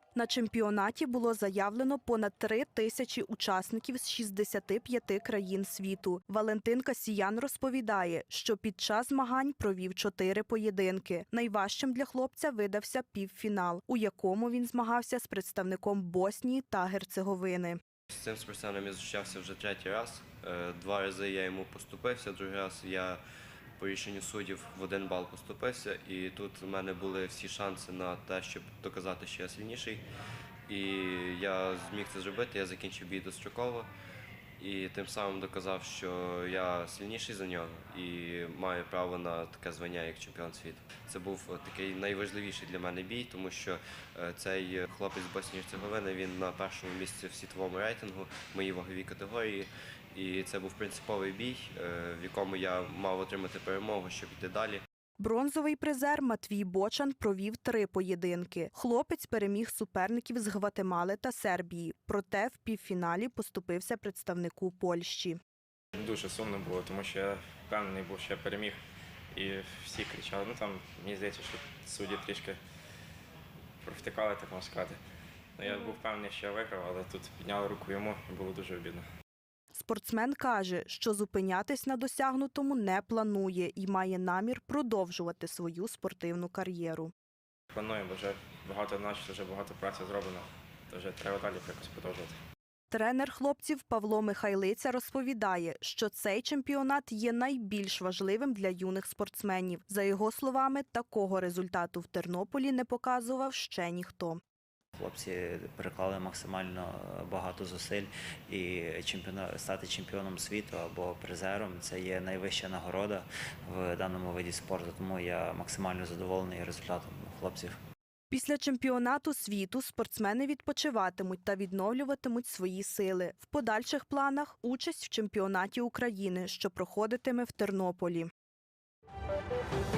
На чемпіонаті було заявлено понад три тисячі учасників з 65 країн світу. Валентин Касіян розповідає, що під час змагань провів чотири поєдинки. Найважчим для хлопця видався півфінал, у якому він змагався з представником Боснії та Герцеговини. З цим спортсменом я зустрічався вже третій раз. Е, Два рази я йому поступився, другий раз я по рішенню суддів в один бал поступився. І тут у мене були всі шанси на те, щоб доказати, що я сильніший. І я зміг це зробити, я закінчив бій достроково. І тим самим доказав, що я сильніший за нього і маю право на таке звання, як чемпіон світу. Це був такий найважливіший для мене бій, тому що е, цей хлопець з Боснії Герцеговини він на першому місці в світовому рейтингу моїй ваговій категорії. І це був принциповий бій, е, в якому я мав отримати перемогу, щоб йти далі. Бронзовий призер Матвій Бочан провів три поєдинки. Хлопець переміг суперників з Гватемали та Сербії, проте в півфіналі поступився представнику Польщі. Дуже сумно було, тому що я впевнений був, що я переміг. І всі кричали. Ну там мені здається, що судді трішки провтикали, так можна сказати. Ну, я був впевнений, що я виграв, але тут підняли руку йому і було дуже обідно. Спортсмен каже, що зупинятись на досягнутому не планує і має намір продовжувати свою спортивну кар'єру. Планую, бо вже багато наче, вже багато праці зроблено. То вже треба далі якось продовжувати. Тренер хлопців Павло Михайлиця розповідає, що цей чемпіонат є найбільш важливим для юних спортсменів. За його словами, такого результату в Тернополі не показував ще ніхто. Хлопці приклали максимально багато зусиль, і чемпіона стати чемпіоном світу або призером це є найвища нагорода в даному виді спорту. Тому я максимально задоволений результатом хлопців. Після чемпіонату світу спортсмени відпочиватимуть та відновлюватимуть свої сили. В подальших планах участь в чемпіонаті України, що проходитиме в Тернополі.